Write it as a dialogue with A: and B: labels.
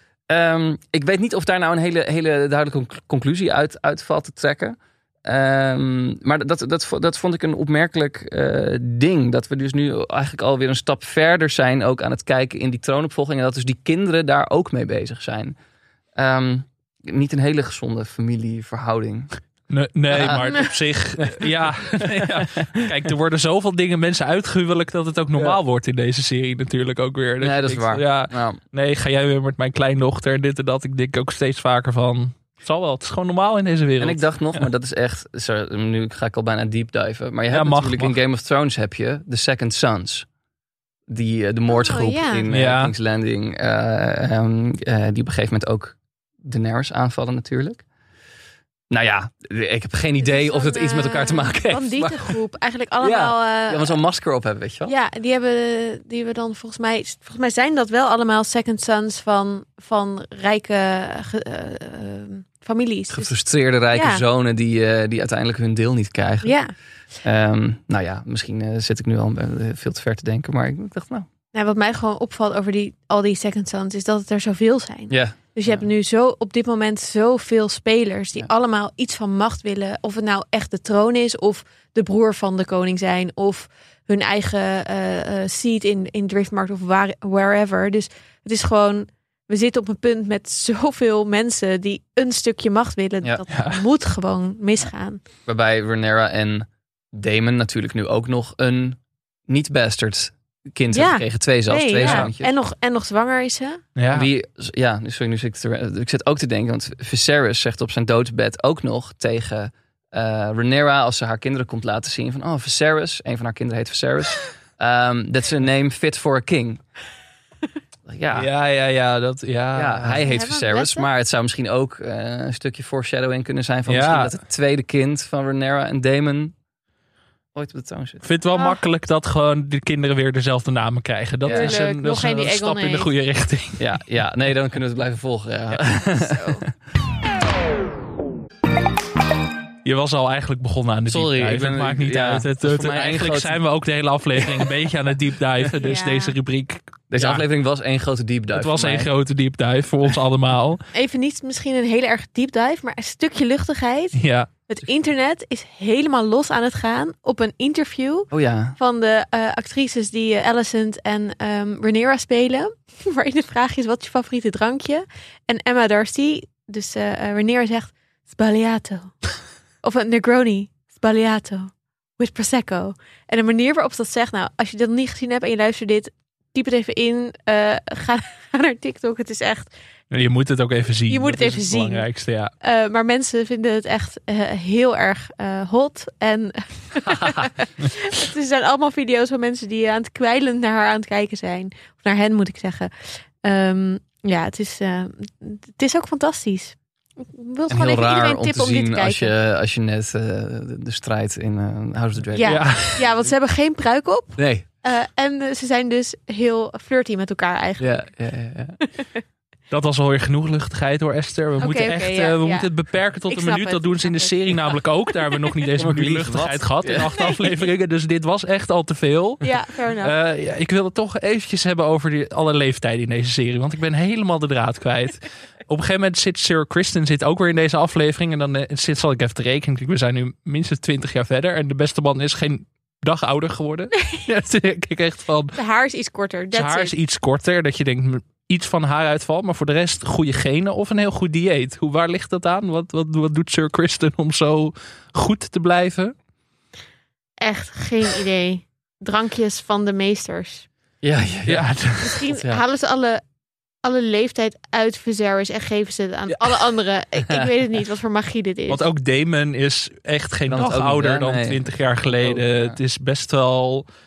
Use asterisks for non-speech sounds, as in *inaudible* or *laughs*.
A: Ehm, ik weet niet of daar nou een hele, hele duidelijke conc- conclusie uit, uit valt te trekken. Ehm, maar dat, dat, dat vond ik een opmerkelijk eh, ding. Dat we dus nu eigenlijk alweer een stap verder zijn. Ook aan het kijken in die troonopvolging. En dat dus die kinderen daar ook mee bezig zijn. Ehm, niet een hele gezonde familieverhouding.
B: Nee, nee
A: Ja.
B: maar op zich, *laughs* ja, ja. Kijk, er worden zoveel dingen mensen uitgehuwelijk dat het ook normaal wordt in deze serie natuurlijk ook weer.
A: Nee,
B: je
A: dat is waar.
B: Ja, nee, ga jij weer met mijn kleindochter en dit en dat. Ik denk ook steeds vaker van, het zal wel, het is gewoon normaal in deze wereld.
A: en ik dacht nog, maar dat is echt. sorry, Nu ga ik al bijna deep diven. Maar je
B: Ja,
A: hebt
B: mag,
A: natuurlijk
B: mag.
A: in Game of Thrones heb je de Second Sons. Die, eh, de moordgroep
C: Oh, ja.
A: in eh,
B: Ja.
A: King's Landing. eh, ehm, eh, die op een gegeven moment ook Daenerys aanvallen natuurlijk. Nou ja, ik heb geen idee of het iets met elkaar te
C: eh,
A: maken heeft. Maar,
C: Bandietengroep. *laughs* Eigenlijk allemaal... eh,
A: ja, maar zo'n masker op hebben, weet je wel?
C: Ja, die hebben, die hebben dan volgens mij, volgens mij zijn dat wel allemaal second sons van, van rijke eh, eh, families. Dus,
A: Gefrustreerde rijke
C: Ja.
A: zonen die, eh, die uiteindelijk hun deel niet krijgen.
C: ja,
A: Ehm, nou ja, misschien eh, zit ik nu al eh, veel te ver te denken. Maar ik dacht, nou,
C: nou, wat mij gewoon opvalt over die, al die second sons is dat het er zoveel zijn.
A: ja.
C: Dus je
A: Ja.
C: hebt nu zo op dit moment zoveel spelers die
A: Ja.
C: allemaal iets van macht willen. Of het nou echt de troon is, of de broer van de koning zijn, of hun eigen eh, seat in, in Driftmark of waar, wherever. Dus het is gewoon, we zitten op een punt met *laughs* zoveel mensen die een stukje macht willen.
A: Ja.
C: Dat *laughs* moet gewoon misgaan.
A: Waarbij Rhaenyra en Damon natuurlijk nu ook nog een niet-bastard kind
C: Ja.
A: gekregen. Twee zelfs,
C: Nee,
A: twee
C: ja.
A: zoontjes.
C: En, nog, en nog zwanger is ze.
B: ja.
A: Wie, ja, nu- sorry, nu zit ik, te, ik zit ook te denken, want Viserys zegt op zijn doodsbed ook nog tegen eh Rhaenyra, als ze haar kinderen komt laten zien van, oh, Viserys, een van haar kinderen heet Viserys. Um, that's a name fit for a king. Ja, ja.
B: Ja, ja. Dat, ja.
A: hij heet Viserys, maar het zou misschien ook eh, een stukje foreshadowing kunnen zijn van
B: Ja.
A: misschien dat het tweede kind van Rhaenyra en Daemon ooit op de troon zit.
B: Ik vind het wel
C: Ah.
B: makkelijk dat gewoon de kinderen weer dezelfde namen krijgen. Dat
A: Ja.
B: is een, dat is een stap in de goede richting. *laughs*
A: Ja, ja, nee, dan kunnen we het blijven volgen. Ja.
C: Zo. *laughs*
B: Je was al eigenlijk begonnen aan de
A: Sorry,
B: deep dive.
A: ik ben-
B: het maakt niet
A: ja,
B: uit. Het,
A: één
B: eigenlijk
A: grote-
B: zijn we ook de hele aflevering een *laughs* beetje aan het deep diven. Dus
C: Ja.
B: deze rubriek,
A: Deze
B: Ja.
A: aflevering was één grote deep dive.
B: het was
A: mij.
B: grote deep dive voor ons allemaal.
C: Even niet misschien een hele erg deep dive, maar een stukje luchtigheid.
B: Ja,
C: Het internet is helemaal los aan het gaan op een interview
A: Oh ja.
C: van de eh, actrices die eh, Alicent en Rhaenyra spelen. *laughs* Waarin de vraag is, wat is je favoriete drankje? En Emma Darcy, dus Rhaenyra zegt, Sbagliato. *laughs* of een Negroni, Sbagliato. With Prosecco. En de manier waarop ze dat zegt, nou, als je dat niet gezien hebt en je luistert dit, typ het even in. *laughs* ga, ga naar TikTok. Het is echt
B: je moet het ook even zien.
C: Je moet
B: Dat
C: het
B: is
C: even zien.
B: belangrijkste, ja.
C: Eh, maar mensen vinden het echt eh, heel erg eh, hot. En *laughs* *laughs* er zijn allemaal video's van mensen die aan het kwijlend naar haar aan het kijken zijn. Of naar hen moet ik zeggen. Ehm, ja, het is, eh, het is ook fantastisch. Ik wil het
A: En
C: gewoon
A: heel
C: even
A: raar
C: iedereen
A: om
C: om dit te
A: zien
C: kijken.
A: als je, als je net eh, de, de strijd in House of the Dragon...
C: Ja.
B: ja.
C: Ja, want ze hebben geen pruik op.
A: Nee.
C: Eh, en ze zijn dus heel flirty met elkaar eigenlijk.
A: Ja, ja, ja, ja. *laughs*
B: Dat was alweer genoeg luchtigheid hoor, Esther. We, moeten, echt,
C: ja,
B: eh, we
C: ja.
B: moeten het beperken tot
C: Ik
B: een minuut.
C: het,
B: Dat doen ze in de serie namelijk ook. Daar hebben we nog niet *laughs* eens een minuut luchtigheid gehad in *laughs*
A: Ja.
B: acht afleveringen. Dus dit was echt al te veel.
C: Ja, fair enough.
B: Eh, ja, ik wil het toch eventjes hebben over die, alle leeftijden in deze serie. Want ik ben helemaal de draad kwijt. *laughs* Op een gegeven moment zit Sir Kristen zit ook weer in deze aflevering. En dan eh, zit, zal ik even te rekenen. We zijn nu minstens 20 jaar verder. En de beste man is geen dag ouder geworden. ja, toen denk ik echt van...
C: De haar is iets korter.
B: Haar
C: it.
B: is iets korter. Dat je denkt, iets van haar uitval. Maar voor de rest goede genen of een heel goed dieet. Hoe, waar ligt dat aan? Wat, wat, wat doet Sir Kristen om zo goed te blijven?
C: Echt geen idee. Drankjes van de meesters.
A: Ja, ja, ja.
C: Misschien
A: Ja.
C: halen ze alle, alle leeftijd uit Viserys en geven ze het aan
B: Ja.
C: alle anderen. Ik, ik *laughs* weet het niet wat voor magie dit is.
B: Want ook Damon is echt geen dag ouder dan
A: Nee.
B: 20 jaar geleden.
A: Oh, ja.
B: Het is best wel